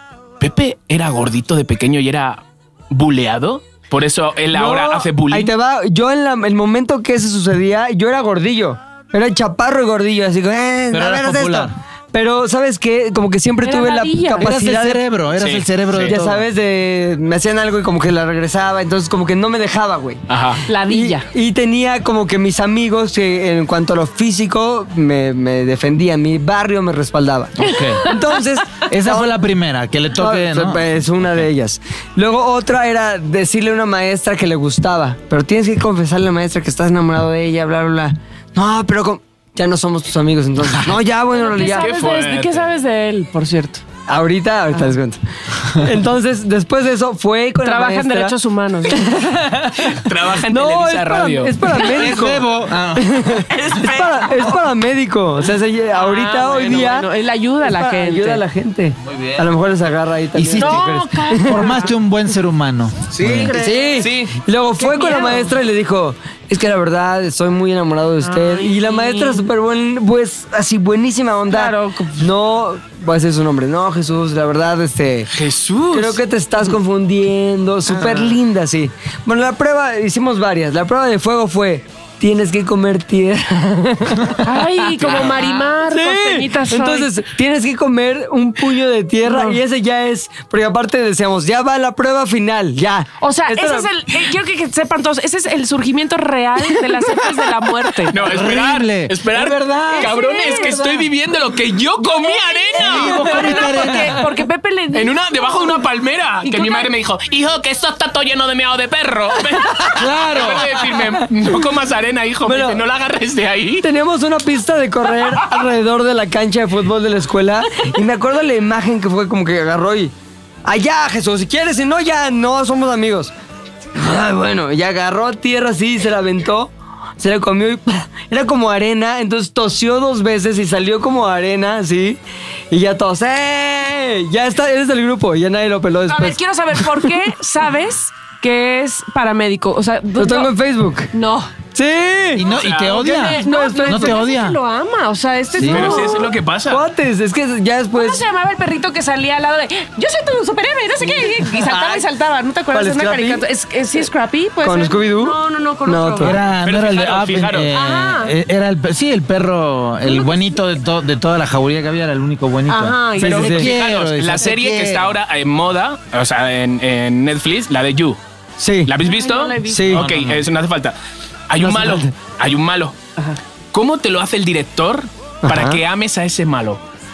¿Pepe era gordito de pequeño y era buleado? Por eso él ahora No, hace Ahí bullying. te va. Yo en la- el momento que eso sucedía, yo era gordillo. Era chaparro y gordillo, así que, eh, Pero a eras ver, haz popular. esto. Pero, ¿sabes qué? Como que siempre Era tuve la ladilla. Eras el capacidad de cerebro, eras Sí, el cerebro sí. de ya todo. sabes, de, me hacían algo y como que la regresaba, entonces como que no me dejaba, güey. Ajá. La villa. Y, y tenía como que mis amigos que en cuanto a lo físico me, me defendían, mi barrio me respaldaba. Ok. Entonces, Esa fue ahora- la primera, que le toque. no, ¿no? Es una de ellas. Luego otra era decirle a una maestra que le gustaba, pero tienes que confesarle a la maestra que estás enamorado de ella, bla, bla, bla. No, pero com- ya no somos tus amigos entonces. No, ya, bueno, ¿Qué ya. sabes, de, fuerte. ¿Qué sabes de él, por cierto? Ahorita, ahorita les cuento. Entonces, después de eso, fue con Trabaja la en maestra. derechos humanos. Trabaja en No, es Televisa para, Radio. es para médico. bebo. Ah. Es para, es para médico. O sea, se- ahorita, Ah, hoy bueno, día. bueno, él ayuda a es la para- gente. Ayuda a la gente. Muy bien. A lo mejor les agarra ahí también. Hiciste- No, cara. Formaste un buen ser humano. Sí, sí. Luego fue con la miedo. maestra y le dijo, es que la verdad estoy muy enamorado de usted. Ay. Y la maestra súper buen, pues así buenísima onda. Claro. No, voy a decir su nombre. No, Jesús, la verdad, este... Jesús. Creo que te estás Ah. confundiendo. Súper linda, sí. Bueno, la prueba, hicimos varias. La prueba de fuego fue, tienes que comer tierra. Ay, como Marimar, Sí. costeñita soy. Entonces tienes que comer un puño de tierra y ese ya es. Porque aparte decíamos, ya va la prueba final, ya. O sea, Esto ese era- es el. eh, quiero que que sepan todos, ese es el surgimiento real de las cepas de la muerte. No, esperar. Horrible. Esperar. Es verdad. Cabrones, Sí, es que verdad. estoy viviendo lo que yo comí arena. No, porque, porque Pepe le dijo. En una, debajo de una palmera. ¿Y Que tú mi qué? madre me dijo, hijo, que esto está todo lleno de meado de perro. claro. decirme, no comas arena, hijo, me Bueno. dice, no la agarres de ahí. Teníamos una pista de correr alrededor de la cancha de fútbol de la escuela y me acuerdo la imagen que fue como que agarró y allá Jesús, si quieres, si no ya no somos amigos. Ay, bueno, y agarró tierra así, se la aventó, se la comió y ¡pah! era como arena, entonces tosió dos veces y salió como arena así y ya todos, ¡eh! Ya está, eres del grupo, ya nadie lo peló A después. ver, quiero saber por qué sabes que es paramédico. O sea, Lo tengo en Facebook. No. ¿Y, Sí. no, y te odia? Pues, No, no, no te no, odia. Lo ama. O sea, este Sí. es. Pero Pero como- sí, eso es lo que pasa. Cuates, es que ya después. ¿Cómo se llamaba el perrito que salía al lado de yo soy tu superhéroe, no sé qué? Y saltaba y saltaba, ¿no te acuerdas? ¿Cuál, Es una Scrappy? caricatura. ¿Es, es, ¿Sí, Scrappy? ¿Puede ¿Con ser? Scooby-Doo? No, no, no, con No, otro. otro. Era, Pero no era el de fijaros, Up, fijaros. eh, Ajá. eh, era el, sí, el perro, el buenito de, to- de toda la jauría que había, era el único buenito. Ajá, y- Pero Sí, sí, te sí. quiero, Fijaros, dice, la te serie que quiero. está ahora en moda, o sea, en, en Netflix, la de You. Sí. ¿La habéis visto? no la he visto. Sí. Ok, No, no, no. eso no hace falta. Hay No un hace malo, falta. hay un malo. ¿Cómo te lo hace el director para Ajá. que ames a ese malo?